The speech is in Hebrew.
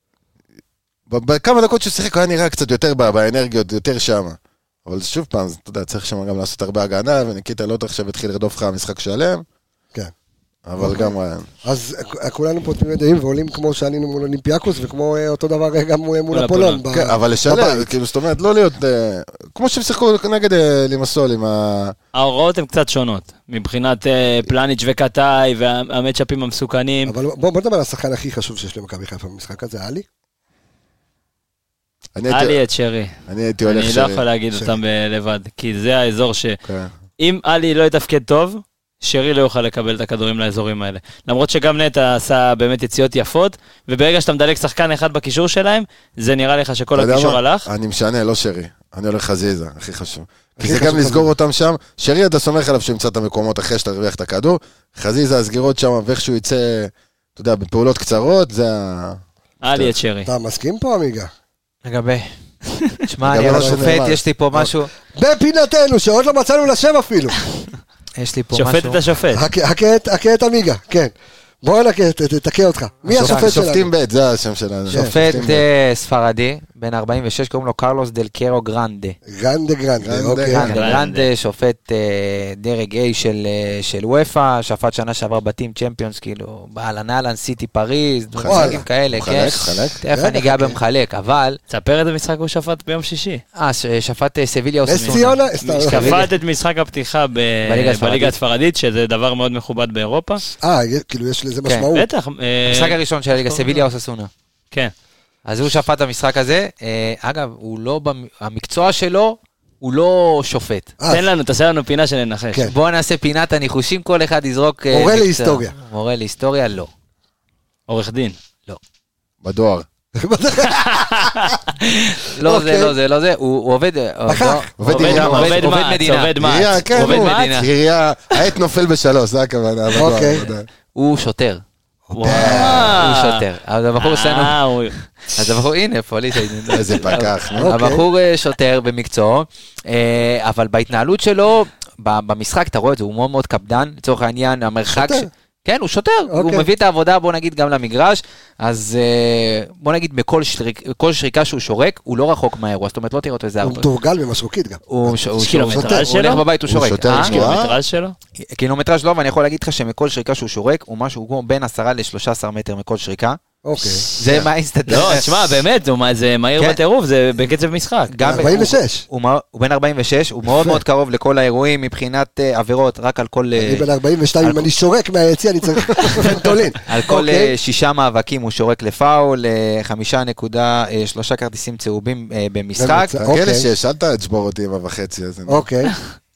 ב- בכמה דקות שהוא שיחק הוא היה נראה קצת יותר ב- באנרגיות, יותר שם. אבל שוב פעם, אתה יודע, צריך שם גם לעשות הרבה הגנה, וניקיטה לא עכשיו התחיל לרדוף לך משחק שלם. כן. אבל גם... אה, אז כ- כולנו פה תמימי דעים ועולים כמו שעלינו מול אולימפיאקוס וכמו אה, אותו דבר אה, גם מול מול אפולון. אפולון. ב- כן, אבל לשלם, אה, בבית. כאילו, זאת אומרת, לא להיות... אה, כמו שהם שיחקו נגד אה, לימסול עם ה... ההוראות הן קצת שונות, מבחינת אה, פלניץ' וקטאי והמצ'אפים המסוכנים. אבל בוא בוא נדבר על השחקן הכי חשוב שיש למכבי חיפה במשחק הזה, עלי. אני הייתי- עלי את שרי, אני הייתי הולך אני לא שרי. אוקיי. יכול להגיד שרי. אותם אה, לבד, כי זה האזור ש... כן. אם עלי לא יתפקד טוב, שרי לא יוכל לקבל את הכדורים לאזורים האלה. למרות שגם נטע עשה באמת יציאות יפות, וברגע שאתה מדלג שחקן אחד בקישור שלהם, זה נראה לך שכל אתה יודע הקישור מה? הלך. אני משנה, לא שרי. אני הולך חזיזה, הכי חשוב. כי זה חשוב גם לסגור חזיזה. אותם שם. שרי, אתה סומך עליו שהוא ימצא את המקומות אחרי שתרוויח את הכדור. חזיזה, הסגירות שם, ואיך שהוא יצא, אתה יודע, בפעולות קצרות, זה ה... היה לי את שרי. אתה מסכים פה, עמיגה? לגבי. שמע, אני לגבי על מה שנאמר. אוקיי. השופט, יש לי פה משהו, בפינתנו, שעוד לא מצאנו לשם אפילו. יש לי פה משהו. שופט את השופט. הק- הקהת- הקהת עמיגה, כן. בוא נקהת, תכה אותך. מי השופט- השופט שופטים שלנו? ב', זה השם שלנו. שופט אה, ספרדי, בן 46, קוראים לו קרלוס דל קרו גרנדה. כן. גרנדה גרנדה, גרנדה, אוקיי. גרנדה. גרנדה, גרנדה, שופט אה, דרג A של, אה, של וופא, שפט שנה שעברה בתים צ'מפיונס, כאילו, באהלן אהלן, סיטי פריז, דברים כאלה, הוא כן. חלק, חלק. תכף אני אגע במחלק, אבל, תספר איזה משחק הוא שפט ביום שישי. אה, ש- שפט אה, סביליה נס אוסמונה. ציונה? סתם. שפט את משחק הפתיחה ב- בליגה הספרדית. בליגה הספרדית, שזה דבר מאוד מכובד באירופה. אה, יש- כאילו יש לזה כן. משמעות. בטח. אה, המשחק הראשון של הליגה, סביליה אוססונה. כן. אז הוא שפט את המשחק הזה. אה, אגב, הוא לא, במ- המקצוע שלו הוא לא שופט. אה, תן לנו, תעשה לנו פינה שננחש. כן. בואו נעשה פינת הניחושים, כל אחד יזרוק... אה, מורה מקצוע. להיסטוריה. מורה להיסטוריה, לא. עורך דין. בדואר. לא זה, אוקיי. לא זה, לא זה, הוא הוא עובד... אה, פחח. עובד עובד עירייה, עובד- עובד עובד מע"צ, מדינה. עובד מע"צ. עירייה, כן, עובד נו. מע"צ. עירייה, העט נופל בשלוש, זה הכוונה. בדואר, אוקיי. בדואר. הוא שוטר. וואו. הוא שוטר. אז הבחור אה, אצלנו... הוא- אז הבחור, הנה, פוליס. איזה פקח, אוקיי. נו. הבחור אה, שוטר במקצועו, אה, אבל בהתנהלות שלו, ב- במשחק, אתה רואה את זה, הוא מאוד מאוד קפדן, לצורך העניין, המרחק... שוטר. ש- כן, הוא שוטר, הוא אוקיי. מביא את העבודה, בוא נגיד, גם למגרש, אז אה, בוא נגיד, בכל שריק- כל שריקה שהוא שורק, הוא לא רחוק מהאירוע, זאת אומרת, לא תראה אותו איזה הוא ארבע. מתורגל במשרוקית גם. הוא ש- הוא- יש הוא- קילומטרז' הוא שלו? הולך בבית, הוא הוא שורק. שוטר, אה? יש לו- קילומטרז' שלו? קילומטראז' לא, ואני יכול להגיד לך שמכל שריקה שהוא שורק, הוא משהו כמו בין 10 ל-13 מטר מכל שריקה. אוקיי. זה מה האינסטנט. לא, תשמע, באמת, זה מה- זה מהיר אה, כן. בטירוף, זה בקצב משחק. גם- 46. הוא מה- הוא בן 46, הוא מאוד מאוד קרוב לכל האירועים מבחינת אה, עבירות, רק על כל... אה, אני בן 42, אם אני שורק מהיציע אני צריך פנטולין. על כל אוקיי. אה, שישה מאבקים הוא שורק לפאול, אה, חמישה נקודה אה, שלושה כרטיסים צהובים אה, במשחק. בממוצע. תחכה אוקיי. לי שיש, אל תשבור אותי עם וחצי הזה. אוקיי.